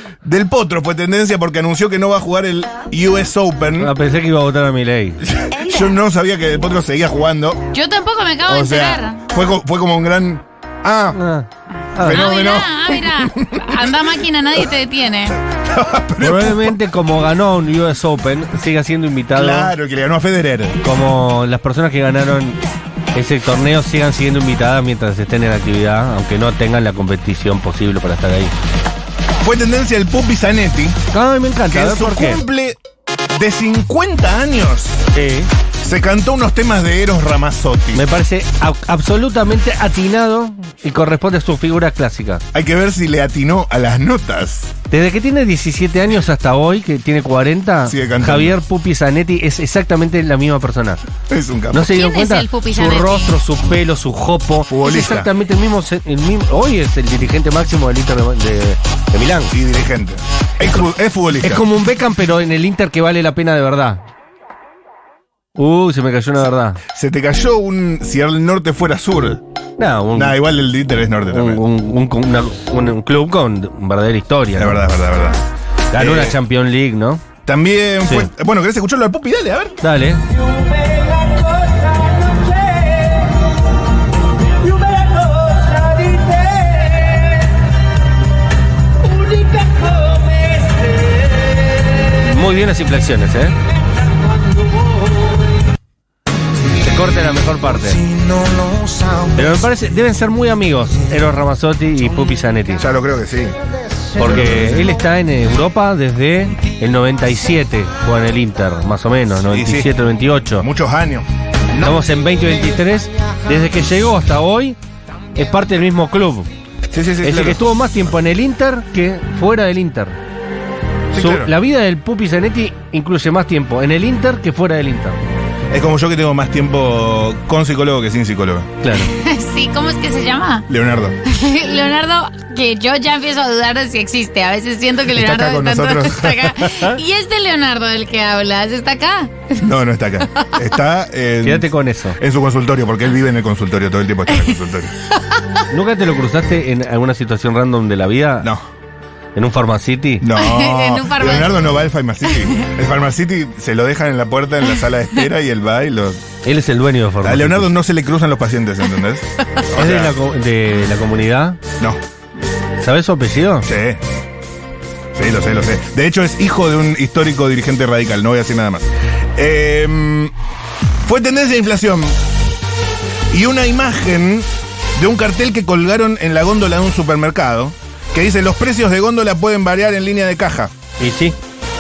Del Potro fue tendencia porque anunció que no va a jugar el US Open. Ah, pensé que iba a votar a Milei. Yo no sabía que Del Potro seguía jugando. Yo tampoco me acabo de O enterar. sea, fue, co- fue como un gran. Ah, Ah, Ah, fenómeno. mirá, ah, mirá. Anda máquina, nadie te detiene. probablemente como ganó un US Open, siga siendo invitado. Claro, que le ganó a Federer. Como las personas que ganaron ese torneo sigan siendo invitadas mientras estén en actividad, aunque no tengan la competición posible para estar ahí. Fue tendencia el Pupi Zanetti, Ay, me que encanta, a en ver su por qué. cumple de 50 años Sí. se cantó unos temas de Eros Ramazzotti. Me parece ab- absolutamente atinado y corresponde a su figura clásica. Hay que ver si le atinó a las notas. Desde que tiene 17 años hasta hoy, que tiene 40, Sigue cantando. Javier Pupi Zanetti es exactamente la misma persona. Es un capo. ¿No se dieron ¿Quién es cuenta? el Pupi su Zanetti? rostro, su pelo, su jopo. Es Futbolista. exactamente el mismo, se- el mismo- Hoy es el dirigente máximo del Inter de, de- de Milán. Y dirigente. Es, fu- es futbolista. Es como un Beckham, pero en el Inter que vale la pena de verdad. Uy, se me cayó una verdad. Se te cayó un. Si el norte fuera sur. No, un, Nada, igual el Inter es norte un- también. un- un- una- un- un club con verdadera historia. La ¿no? verdad, es verdad, es verdad. Ganó Eh, una Champions League, ¿no? También Sí. fue. Bueno, ¿querés escucharlo al Pupi? Dale, a ver. Dale. Muy bien las inflexiones, ¿eh? Se corta la mejor parte. Pero me parece, deben ser muy amigos Eros Ramazzotti y Pupi Zanetti. Ya lo creo que sí. Porque él está en Europa desde el 97, juega en el Inter, más o menos, Sí, sí. 97, 98. Muchos años. Estamos en 2023. Desde que llegó hasta hoy, es parte del mismo club. Sí, sí, sí. es el claro. que estuvo más tiempo en el Inter que fuera del Inter. Sí, Su- claro. La vida del Pupi Zanetti incluye más tiempo en el Inter que fuera del Inter. Es como yo que tengo más tiempo con psicólogo que sin psicólogo. Claro. Sí, ¿cómo es que se llama? Leonardo. Leonardo, que yo ya empiezo a dudar de si existe. A veces siento que Está acá Leonardo con tanto- nosotros. ¿Ah? está acá. Y es de Leonardo del que hablas, está acá. No, no está acá. Está en, Quédate con eso. en su consultorio, porque él vive en el consultorio, todo el tiempo está en el consultorio. ¿Nunca te lo cruzaste en alguna situación random de la vida? No, ¿En un Pharmacity? no. En un farmac- Leonardo no va al Pharmacity. El Pharmacity se lo dejan en la puerta, en la sala de espera, y él va y los. Él es el dueño de A Pharmacity. Leonardo no se le cruzan los pacientes, ¿entendés? O ¿Es de sea, la, co- de la comunidad? No, ¿Sabes su apellido? sí. Sí, lo sé, lo sé. De hecho, es hijo de un histórico dirigente radical, no voy a decir nada más. Em, Fue tendencia de inflación. Y una imagen de un cartel que colgaron en la góndola de un supermercado que dice los precios de góndola pueden variar en línea de caja. Y sí,